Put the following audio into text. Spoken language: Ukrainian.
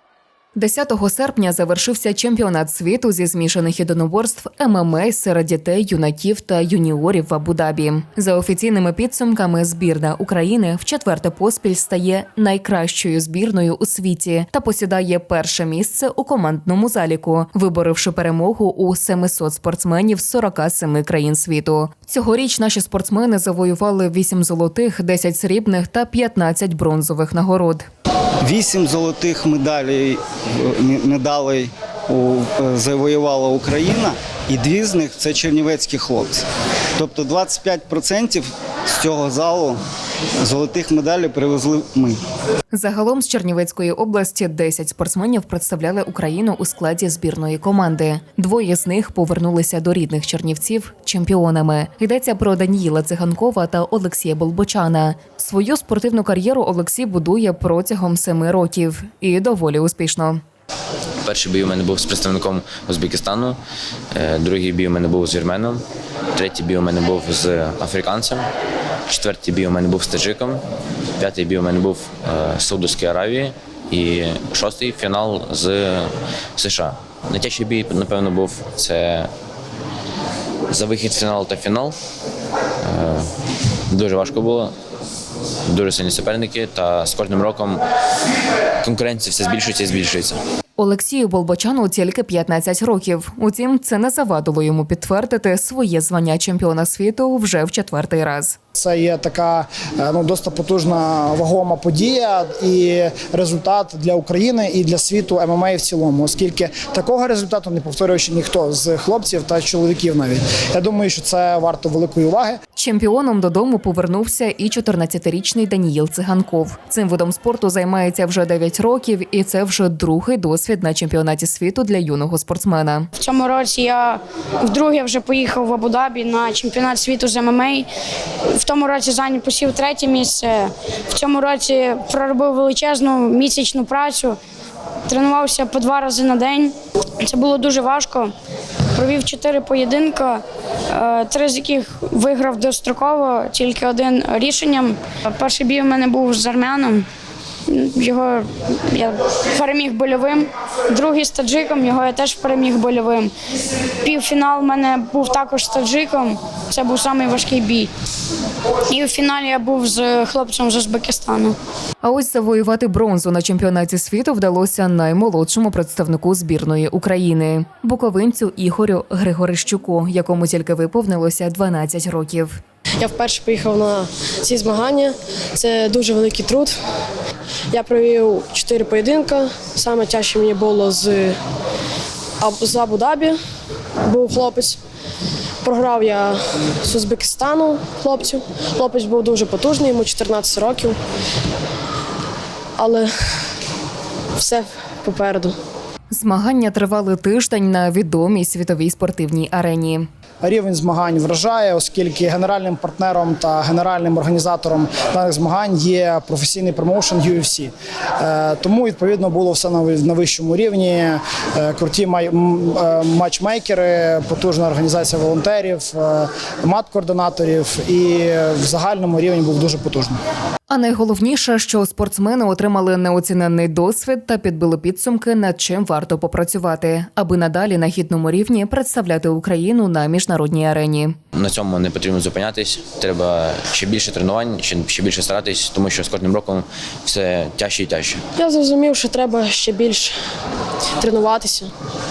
10 серпня завершився чемпіонат світу зі змішаних єдиноборств ММА серед дітей, юнаків та юніорів в Абу-Дабі. За офіційними підсумками, збірна України в четверте поспіль стає найкращою збірною у світі та посідає перше місце у командному заліку, виборивши перемогу у 700 спортсменів з 47 країн світу. Цьогоріч наші спортсмени завоювали 8 золотих, 10 срібних та 15 бронзових нагород. Вісім золотих медалей е, дали е, завоювала Україна, і дві з них це чернівецькі хлопці. Тобто 25% з цього залу золотих медалей привезли ми. Загалом з Чернівецької області 10 спортсменів представляли Україну у складі збірної команди. Двоє з них повернулися до рідних чернівців чемпіонами. Йдеться про Даніїла Циганкова та Олексія Болбочана. Свою спортивну кар'єру Олексій будує протягом семи років і доволі успішно. Перший бій у мене був з представником Узбекистану, е, другий бій у мене був з вірменом, третій бій у мене був з африканцем, четвертий бій у мене був з таджиком, п'ятий бій у мене був е, з Саудовської Аравії і шостий фінал з США. Найтяжчий бій, напевно, був це за вихід в фінал та фінал. Е, Дуже важко було, дуже сильні суперники, та з кожним роком конкуренція все збільшується і збільшується. Олексію Болбочану тільки 15 років. Утім, це не завадило йому підтвердити своє звання чемпіона світу вже в четвертий раз. Це є така е, ну досить потужна вагома подія і результат для України і для світу ММА в цілому, оскільки такого результату не повторює ще ніхто з хлопців та чоловіків. Навіть я думаю, що це варто великої уваги. Чемпіоном додому повернувся і 14-річний Даніїл Циганков. Цим видом спорту займається вже 9 років, і це вже другий досвід на чемпіонаті світу для юного спортсмена. В цьому році я вдруге вже поїхав в Абу-Дабі на чемпіонат світу з ММА. В тому році зайняв посів третє місце. В цьому році проробив величезну місячну працю. Тренувався по два рази на день. Це було дуже важко. Провів чотири поєдинки, е, три з яких виграв достроково, тільки один рішенням. Перший бій у мене був з армяном. Його я переміг больовим. Другий з таджиком, його я теж переміг больовим. Півфінал в мене був також з таджиком. Це був самий важкий бій. І у фіналі я був з хлопцем з Узбекистану. А ось завоювати бронзу на чемпіонаті світу вдалося наймолодшому представнику збірної України буковинцю Ігорю Григорищуку, якому тільки виповнилося 12 років. Я вперше поїхав на ці змагання. Це дуже великий труд. Я провів чотири поєдинки. Саме тяжче мені було з, з Абу-Дабі. Був хлопець. Програв я з Узбекистану хлопцю. Хлопець був дуже потужний, йому 14 років. Але все попереду. Змагання тривали тиждень на відомій світовій спортивній арені. Рівень змагань вражає, оскільки генеральним партнером та генеральним організатором даних змагань є професійний промоушен UFC. Е, Тому відповідно було все на вищому рівні. Е, Круті е, матчмейкери, потужна організація волонтерів, е, мат-координаторів і в загальному рівень був дуже потужний. А найголовніше, що спортсмени отримали неоціненний досвід та підбили підсумки, над чим варто попрацювати, аби надалі на гідному рівні представляти Україну на міжнародній арені. На цьому не потрібно зупинятись. Треба ще більше тренувань, ще, ще більше старатись, тому що з кожним роком все тяжче і тяжче. Я зрозумів, що треба ще більше тренуватися